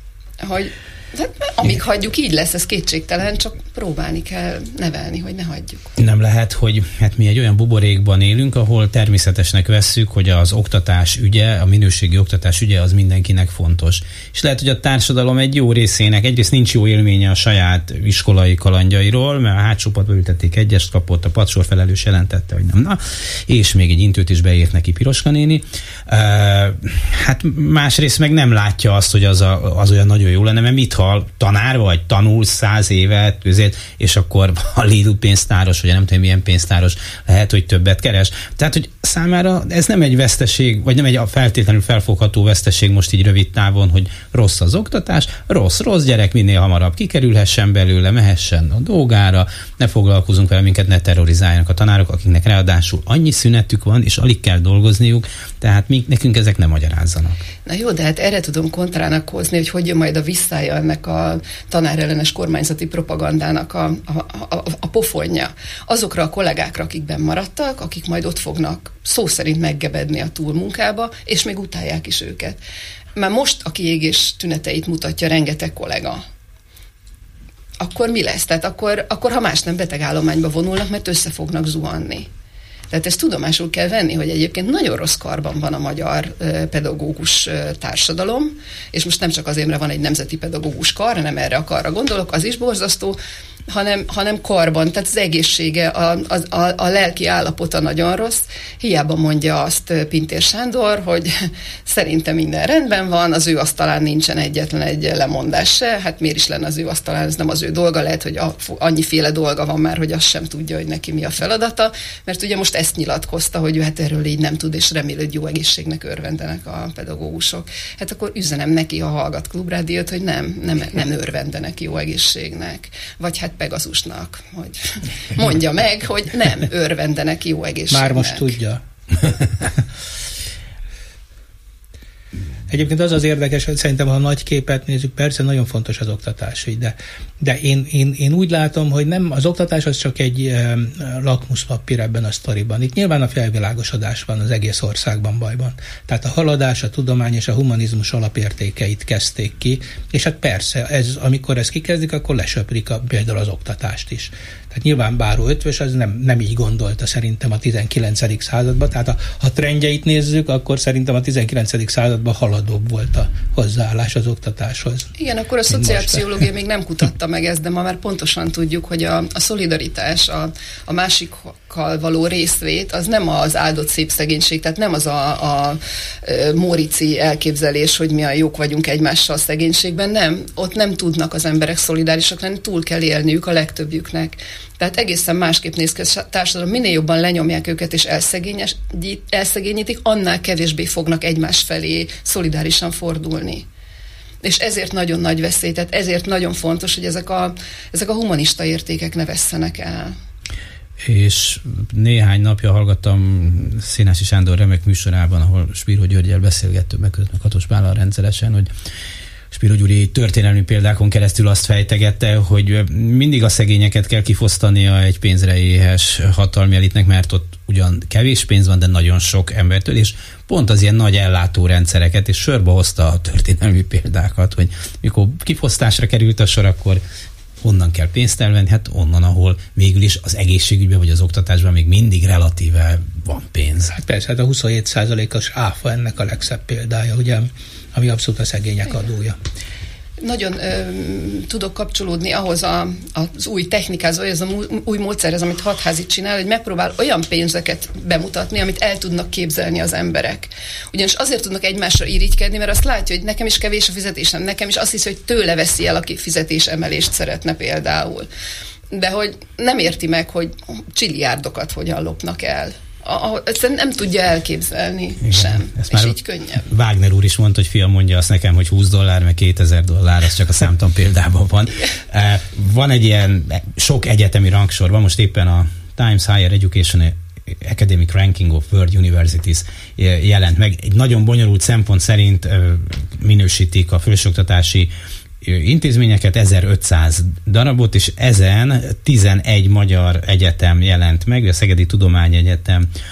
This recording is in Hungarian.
hogy de amíg hagyjuk, így lesz, ez kétségtelen, csak próbálni kell nevelni, hogy ne hagyjuk. Nem lehet, hogy hát mi egy olyan buborékban élünk, ahol természetesnek vesszük, hogy az oktatás ügye, a minőségi oktatás ügye az mindenkinek fontos. És lehet, hogy a társadalom egy jó részének egyrészt nincs jó élménye a saját iskolai kalandjairól, mert a hátsó padba ültették egyest kapott, a padsor felelős jelentette, hogy nem. Na, és még egy intőt is beért neki Piroska néni. Uh, hát másrészt meg nem látja azt, hogy az, a, az olyan nagyon jó lenne, mert mit hal tanár vagy tanul száz évet, közét, és akkor a Lidl pénztáros, vagy nem tudom milyen pénztáros, lehet, hogy többet keres. Tehát, hogy számára ez nem egy veszteség, vagy nem egy feltétlenül felfogható veszteség most így rövid távon, hogy rossz az oktatás, rossz, rossz gyerek minél hamarabb kikerülhessen belőle, mehessen a dolgára, ne foglalkozunk vele, minket ne terrorizáljanak a tanárok, akiknek ráadásul annyi szünetük van, és alig kell dolgozniuk, tehát mi, nekünk ezek nem magyarázzanak. Na jó, de hát erre tudom kontrának hozni, hogy hogy jön majd a visszája ennek a tanárellenes kormányzati propagandának a, a, a, a pofonja. Azokra a kollégákra, akik benn maradtak, akik majd ott fognak szó szerint meggebedni a túlmunkába, és még utálják is őket. Már most a kiégés tüneteit mutatja rengeteg kollega akkor mi lesz? Tehát akkor, akkor ha más nem betegállományba vonulnak, mert össze fognak zuhanni. Tehát ezt tudomásul kell venni, hogy egyébként nagyon rossz karban van a magyar pedagógus társadalom, és most nem csak azért, mert van egy nemzeti pedagógus kar, hanem erre a karra gondolok, az is borzasztó, hanem, hanem korban, tehát az egészsége, a, a, a, a lelki állapota nagyon rossz. Hiába mondja azt Pintér Sándor, hogy szerintem minden rendben van, az ő asztalán nincsen egyetlen egy lemondás se, hát miért is lenne az ő asztalán, ez nem az ő dolga, lehet, hogy a, annyiféle dolga van már, hogy azt sem tudja, hogy neki mi a feladata, mert ugye most ezt nyilatkozta, hogy ő hát erről így nem tud, és remél, hogy jó egészségnek örvendenek a pedagógusok. Hát akkor üzenem neki, ha hallgat klubrádiót, hogy nem, nem, nem örvendenek jó egészségnek. Vagy hát Pegazusnak, hogy mondja meg, hogy nem örvendenek jó egészségnek. Már most tudja. Egyébként az az érdekes, hogy szerintem, ha nagy képet nézzük, persze nagyon fontos az oktatás, de, de én, én, én úgy látom, hogy nem az oktatás az csak egy e, lakmuszpapír ebben a sztoriban. Itt nyilván a felvilágosodás van az egész országban bajban. Tehát a haladás, a tudomány és a humanizmus alapértékeit kezdték ki, és hát persze, ez, amikor ez kikezdik, akkor lesöprik a, például az oktatást is. Tehát nyilván Báró Ötvös az nem, nem így gondolta szerintem a 19. században, tehát a, ha trendjeit nézzük, akkor szerintem a 19. században haladóbb volt a hozzáállás az oktatáshoz. Igen, akkor a szociálpszichológia még nem kutatta meg ezt, de ma már pontosan tudjuk, hogy a, a szolidaritás, a, a másikkal való részvét, az nem az áldott szép szegénység, tehát nem az a, a, a Mórici elképzelés, hogy mi a jók vagyunk egymással a szegénységben, nem. Ott nem tudnak az emberek szolidárisak lenni, túl kell élniük a legtöbbjüknek. Tehát egészen másképp néz ki a társadalom. Minél jobban lenyomják őket és elszegényítik, annál kevésbé fognak egymás felé szolidárisan fordulni. És ezért nagyon nagy veszély, tehát ezért nagyon fontos, hogy ezek a, ezek a humanista értékek ne vesszenek el és néhány napja hallgattam Színási Sándor remek műsorában, ahol Spiro Györgyel beszélgettünk, meg között Katos Pállal rendszeresen, hogy Spiro Gyuri történelmi példákon keresztül azt fejtegette, hogy mindig a szegényeket kell kifosztania egy pénzre éhes hatalmi elitnek, mert ott ugyan kevés pénz van, de nagyon sok embertől, és pont az ilyen nagy ellátórendszereket, és sorba hozta a történelmi példákat, hogy mikor kifosztásra került a sor, akkor honnan kell pénzt elvenni? Hát onnan, ahol végül is az egészségügyben vagy az oktatásban még mindig relatíve van pénz. Hát persze, hát a 27%-os áfa ennek a legszebb példája, ugye, ami abszolút a szegények adója. nagyon ö, tudok kapcsolódni ahhoz a, az új technikához, vagy az a új módszerhez, amit hatházi csinál, hogy megpróbál olyan pénzeket bemutatni, amit el tudnak képzelni az emberek. Ugyanis azért tudnak egymásra irigykedni, mert azt látja, hogy nekem is kevés a fizetésem, nekem is azt hiszi, hogy tőle veszi el, aki fizetésemelést szeretne például. De hogy nem érti meg, hogy csilliárdokat hogyan lopnak el a, nem tudja elképzelni Igen, sem, ezt és már így könnyebb. Wagner úr is mondta, hogy fiam mondja azt nekem, hogy 20 dollár, meg 2000 dollár, az csak a számtan példában van. Igen. Van egy ilyen sok egyetemi rangsor, van most éppen a Times Higher Education Academic Ranking of World Universities jelent meg. Egy nagyon bonyolult szempont szerint minősítik a felsőoktatási intézményeket, 1500 darabot, és ezen 11 magyar egyetem jelent meg, a Szegedi Tudományegyetem